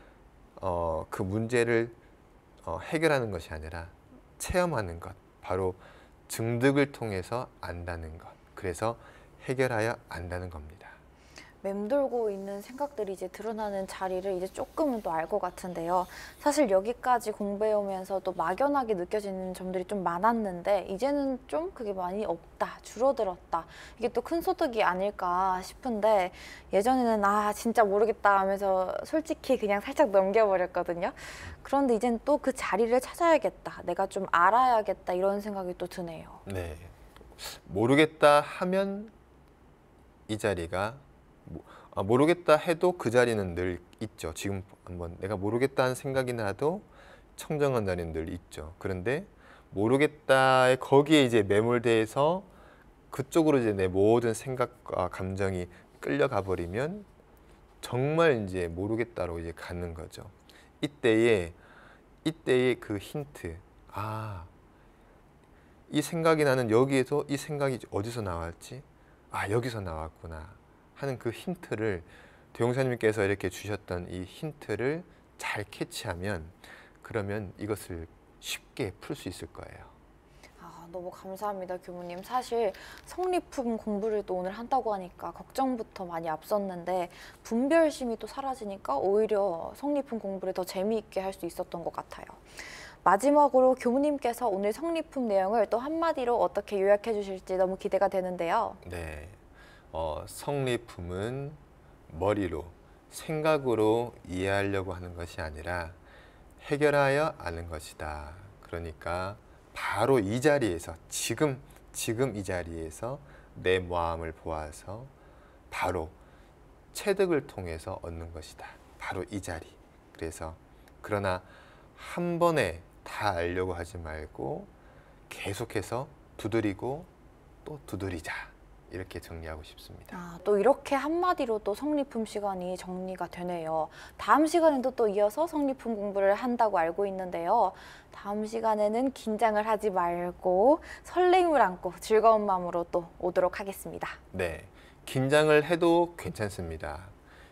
어, 그 문제를 어, 해결하는 것이 아니라 체험하는 것, 바로 증득을 통해서 안다는 것. 그래서 해결하여 안다는 겁니다. 맴돌고 있는 생각들이 이제 드러나는 자리를 이제 조금은 또 알 것 같은데요. 사실 여기까지 공부해 오면서 또 막연하게 느껴지는 점들이 좀 많았는데 이제는 좀 그게 많이 없다, 줄어들었다. 이게 또 큰 소득이 아닐까 싶은데 예전에는 아 진짜 모르겠다 하면서 솔직히 그냥 살짝 넘겨버렸거든요. 그런데 이젠 또 그 자리를 찾아야겠다. 내가 좀 알아야겠다 이런 생각이 또 드네요. 네. 모르겠다 하면 이 자리가 모- 아, 모르겠다 해도 그 자리는 늘 있죠. 지금 한번 내가 모르겠다는 생각이 나도 청정한 자리는 늘 있죠. 그런데 모르겠다에 거기에 이제 매몰돼서 그쪽으로 이제 내 모든 생각과 감정이 끌려가 버리면 정말 이제 모르겠다로 이제 가는 거죠. 이때에 이때의 그 힌트 아 이 생각이 나는 여기에서 이 생각이 어디서 나왔지? 아 여기서 나왔구나 하는 그 힌트를 대용사님께서 이렇게 주셨던 이 힌트를 잘 캐치하면 그러면 이것을 쉽게 풀 수 있을 거예요. 아, 너무 감사합니다, 교무님. 사실 성리품 공부를 또 오늘 한다고 하니까 걱정부터 많이 앞섰는데 분별심이 또 사라지니까 오히려 성리품 공부를 더 재미있게 할 수 있었던 것 같아요. 마지막으로 교무님께서 오늘 성리품 내용을 또 한마디로 어떻게 요약해 주실지 너무 기대가 되는데요. 네, 어, 성리품은 머리로 생각으로 이해하려고 하는 것이 아니라 해결하여 아는 것이다. 그러니까 바로 이 자리에서 지금 지금 이 자리에서 내 마음을 보아서 바로 체득을 통해서 얻는 것이다. 바로 이 자리. 그래서 그러나 한 번에 다 알려고 하지 말고 계속해서 두드리고 또 두드리자. 이렇게 정리하고 싶습니다. 아, 또 이렇게 한마디로 또 성리품 시간이 정리가 되네요. 다음 시간에도 또 이어서 성리품 공부를 한다고 알고 있는데요. 다음 시간에는 긴장을 하지 말고 설레임을 안고 즐거운 마음으로 또 오도록 하겠습니다. 네, 긴장을 해도 괜찮습니다.